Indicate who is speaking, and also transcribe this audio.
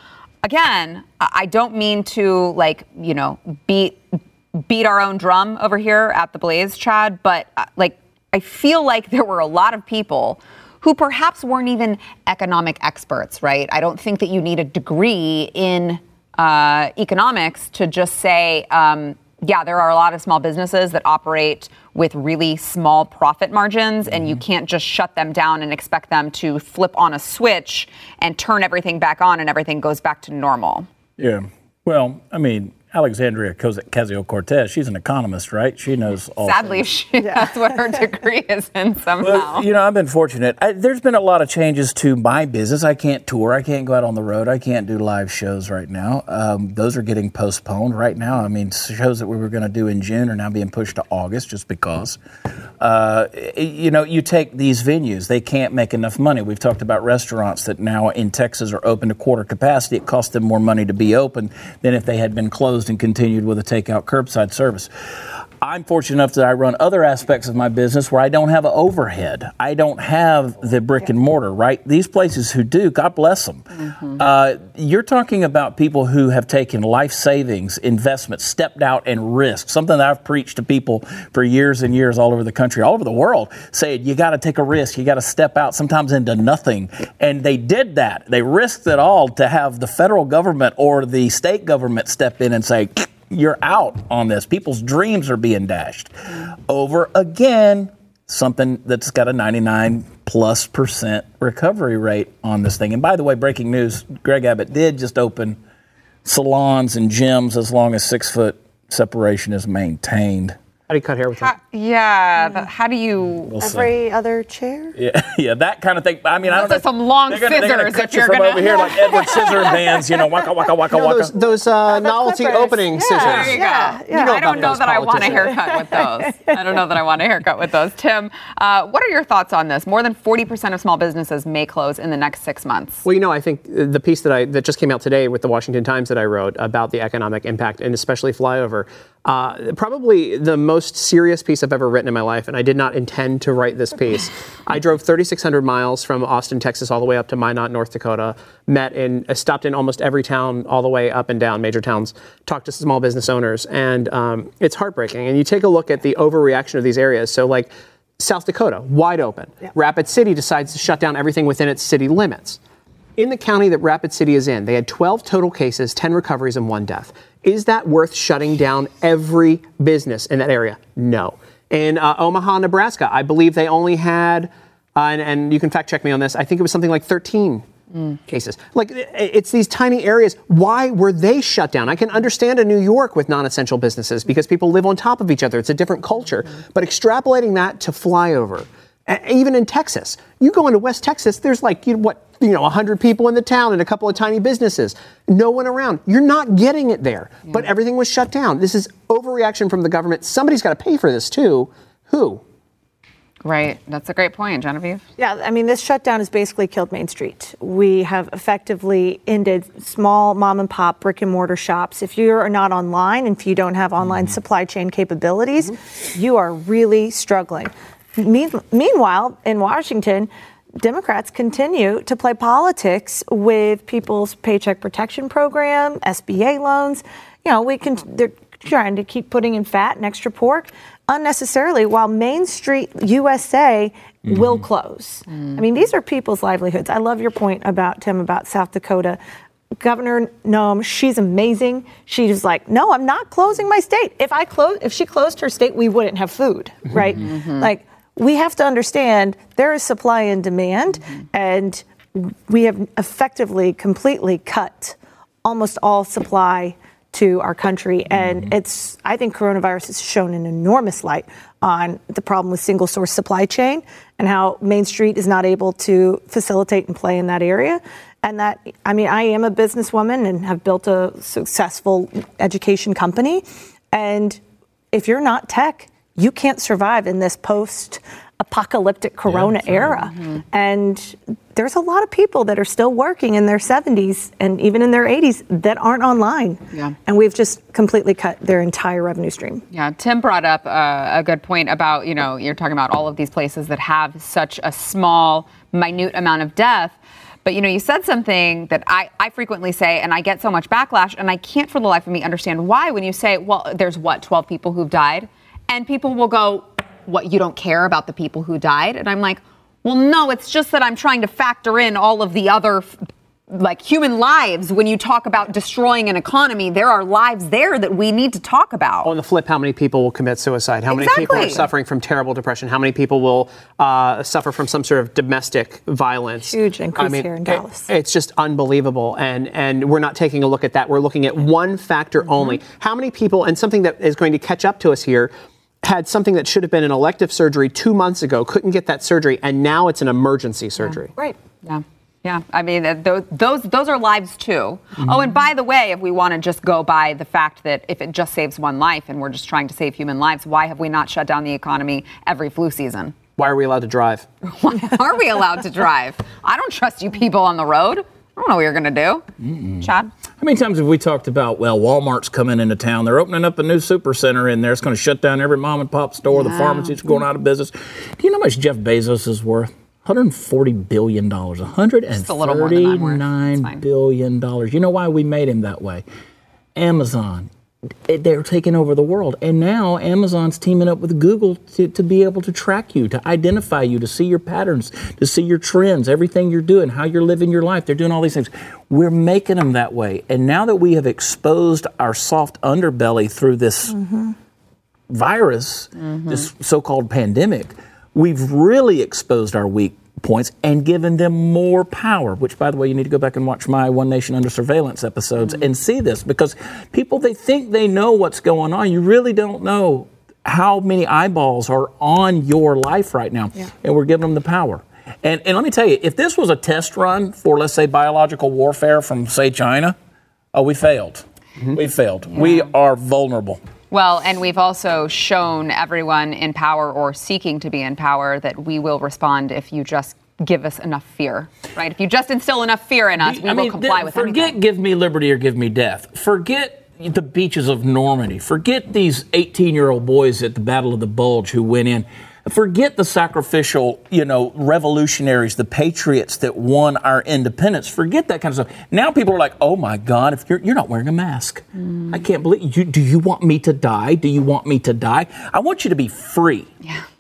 Speaker 1: Again, I don't mean to like, you know, beat beat our own drum over here at the Blaze, Chad, but uh, like I feel like there were a lot of people who perhaps weren't even economic experts, right? I don't think that you need a degree in uh, economics to just say, um, yeah, there are a lot of small businesses that operate with really small profit margins, and you mm-hmm. can't just shut them down and expect them to flip on a switch and turn everything back on and everything goes back to normal.
Speaker 2: Yeah. Well, I mean, Alexandria Ocasio Cortez, she's an economist, right? She knows all.
Speaker 1: Sadly,
Speaker 2: things.
Speaker 1: she, that's what her degree is in somehow.
Speaker 2: Well, you know, I've been fortunate. I, there's been a lot of changes to my business. I can't tour. I can't go out on the road. I can't do live shows right now. Um, those are getting postponed right now. I mean, shows that we were going to do in June are now being pushed to August just because. Uh, you know, you take these venues, they can't make enough money. We've talked about restaurants that now in Texas are open to quarter capacity. It costs them more money to be open than if they had been closed and continued with a takeout curbside service. I'm fortunate enough that I run other aspects of my business where I don't have an overhead. I don't have the brick and mortar, right? These places who do, God bless them. Uh, you're talking about people who have taken life savings, investments, stepped out and risked, something that I've preached to people for years and years all over the country, all over the world, saying you got to take a risk, you got to step out sometimes into nothing. And they did that. They risked it all to have the federal government or the state government step in and say, you're out on this. People's dreams are being dashed over again. Something that's got a 99 plus percent recovery rate on this thing. And by the way, breaking news: Greg Abbott did just open salons and gyms as long as six foot separation is maintained.
Speaker 3: How do you cut hair with that?
Speaker 1: yeah, but how do you?
Speaker 2: We'll see.
Speaker 4: Every other chair?
Speaker 2: Yeah, yeah, that kind of thing. I mean, I don't
Speaker 1: Those
Speaker 2: know.
Speaker 1: some long
Speaker 2: they're gonna, they're gonna
Speaker 1: scissors
Speaker 2: cut
Speaker 1: if
Speaker 2: you
Speaker 1: you're
Speaker 2: from
Speaker 1: gonna-
Speaker 2: over here like Edward Scissorhands, you know, waka waka waka
Speaker 3: You know,
Speaker 2: waka.
Speaker 3: those those uh, novelty
Speaker 4: clippers.
Speaker 3: opening
Speaker 4: Yeah.
Speaker 3: scissors.
Speaker 1: There you go.
Speaker 4: Yeah, yeah.
Speaker 3: You know
Speaker 1: I don't know that I want a haircut with those. I don't know that I want a haircut with those. Tim, uh, what are your thoughts on this? More than 40% of small businesses may close in the next six months.
Speaker 3: Well, you know, I think the piece that I that just came out today with the Washington Times that I wrote about the economic impact and especially flyover, uh, probably the most serious piece I've ever written in my life, and I did not intend to write this piece. I drove 3,600 miles from Austin, Texas, all the way up to Minot, North Dakota. Met in, uh, stopped in almost every town, all the way up and down major towns. Talked to small business owners, and um, it's heartbreaking. And you take a look at the overreaction of these areas. So, like. South Dakota, wide open. Rapid City decides to shut down everything within its city limits. In the county that Rapid City is in, they had 12 total cases, 10 recoveries, and one death. Is that worth shutting down every business in that area? No. In uh, Omaha, Nebraska, I believe they only had, uh, and, and you can fact check me on this, I think it was something like 13 cases. Like, it's these tiny areas. Why were they shut down? I can understand in New York with non essential businesses because people live on top of each other. It's a different culture. But extrapolating that to flyover, even in Texas, you go into West Texas, there's like, you know, what, you know, 100 people in the town and a couple of tiny businesses. No one around. You're not getting it there. But everything was shut down. This is overreaction from the government. Somebody's got to pay for this too. Who?
Speaker 1: Right. That's a great point, Genevieve.
Speaker 4: Yeah, I mean, this shutdown has basically killed Main Street. We have effectively ended small mom and pop brick and mortar shops. If you are not online and if you don't have online mm-hmm. supply chain capabilities, mm-hmm. you are really struggling. Mean- meanwhile, in Washington, Democrats continue to play politics with people's paycheck protection program, SBA loans. You know, we can they're trying to keep putting in fat and extra pork unnecessarily while Main Street USA will mm-hmm. close. Mm. I mean, these are people's livelihoods. I love your point about Tim about South Dakota. Governor Noem, she's amazing. She's like, no, I'm not closing my state. If I close, if she closed her state, we wouldn't have food, right? Mm-hmm. Like, we have to understand there is supply and demand, and we have effectively, completely cut almost all supply to our country. And mm-hmm. it's, I think coronavirus has shown an enormous light on the problem with single source supply chain and how Main Street is not able to facilitate and play in that area. And that, I mean, I am a businesswoman and have built a successful education company. And if you're not tech, you can't survive in this post apocalyptic corona era. And there's a lot of people that are still working in their 70s and even in their 80s that aren't online.
Speaker 1: Yeah.
Speaker 4: And we've just completely cut their entire revenue stream.
Speaker 1: Yeah, Tim brought up uh, a good point about, you know, you're talking about all of these places that have such a small, minute amount of death. But, you know, you said something that I, I frequently say, and I get so much backlash, and I can't for the life of me understand why when you say, well, there's what, 12 people who've died? And people will go, what, you don't care about the people who died? And I'm like, well, no, it's just that I'm trying to factor in all of the other like human lives when you talk about destroying an economy there are lives there that we need to talk about
Speaker 3: On the flip, how many people will commit suicide? How many people are suffering from terrible depression? How many people will uh, suffer from some sort of domestic violence?
Speaker 4: Huge increase here in
Speaker 3: it-
Speaker 4: Dallas.
Speaker 3: it's just unbelievable, and and we're not taking a look at that. We're looking at one factor
Speaker 4: Mm-hmm.
Speaker 3: only. How many people, and something that is going to catch up to us here. Had something that should have been an elective surgery two months ago, couldn't get that surgery, and now it's an emergency surgery.
Speaker 4: Right.
Speaker 1: Yeah. Yeah, I mean those those those are lives too. Mm-hmm. Oh, and by the way, if we want to just go by the fact that if it just saves one life and we're just trying to save human lives, why have we not shut down the economy every flu season?
Speaker 3: Why are we allowed to drive?
Speaker 1: Why are we allowed to drive? I don't trust you people on the road. I don't know what you're going to do. Chad?
Speaker 2: How many times have we talked about, well, Walmart's coming into town. They're opening up a new super center in there. It's going to shut down every mom and pop store. The pharmacy's going out of business. Do you know how much Jeff Bezos is worth? $140 billion.
Speaker 1: a little more than I'm worth. It's
Speaker 2: $139
Speaker 1: fine.
Speaker 2: billion dollars. You know why we made him that way? Amazon. They're taking over the world. And now Amazon's teaming up with Google to, to be able to track you, to identify you, to see your patterns, to see your trends, everything you're doing, how you're living your life. They're doing all these things. We're making them that way. And now that we have exposed our soft underbelly through this mm-hmm. virus, this mm-hmm. so called pandemic, we've really exposed our weak points and given them more power. Which, by the way, you need to go back and watch my One Nation Under Surveillance episodes mm-hmm. and see this because people, they think they know what's going on. You really don't know how many eyeballs are on your life right now. And we're giving them the power. And, and let me tell you, if this was a test run for, let's say, biological warfare from, say, China, oh, we failed. Mm-hmm. We failed. We are vulnerable.
Speaker 1: Well, and we've also shown everyone in power or seeking to be in power that we will respond if you just give us enough fear, right? If you just instill enough fear in us, we
Speaker 2: I
Speaker 1: will
Speaker 2: mean,
Speaker 1: comply
Speaker 2: th-
Speaker 1: with
Speaker 2: forget
Speaker 1: anything.
Speaker 2: Forget give me liberty or give me death. Forget the beaches of Normandy. Forget these 18 year old boys at the Battle of the Bulge who went in. Forget the sacrificial, you know, revolutionaries, the patriots that won our independence. Forget that kind of stuff. Now people are like, "Oh my God, if you're you're not wearing a mask,
Speaker 1: Mm.
Speaker 2: I can't believe you. Do you want me to die? Do you want me to die? I want you to be free.
Speaker 1: Yeah.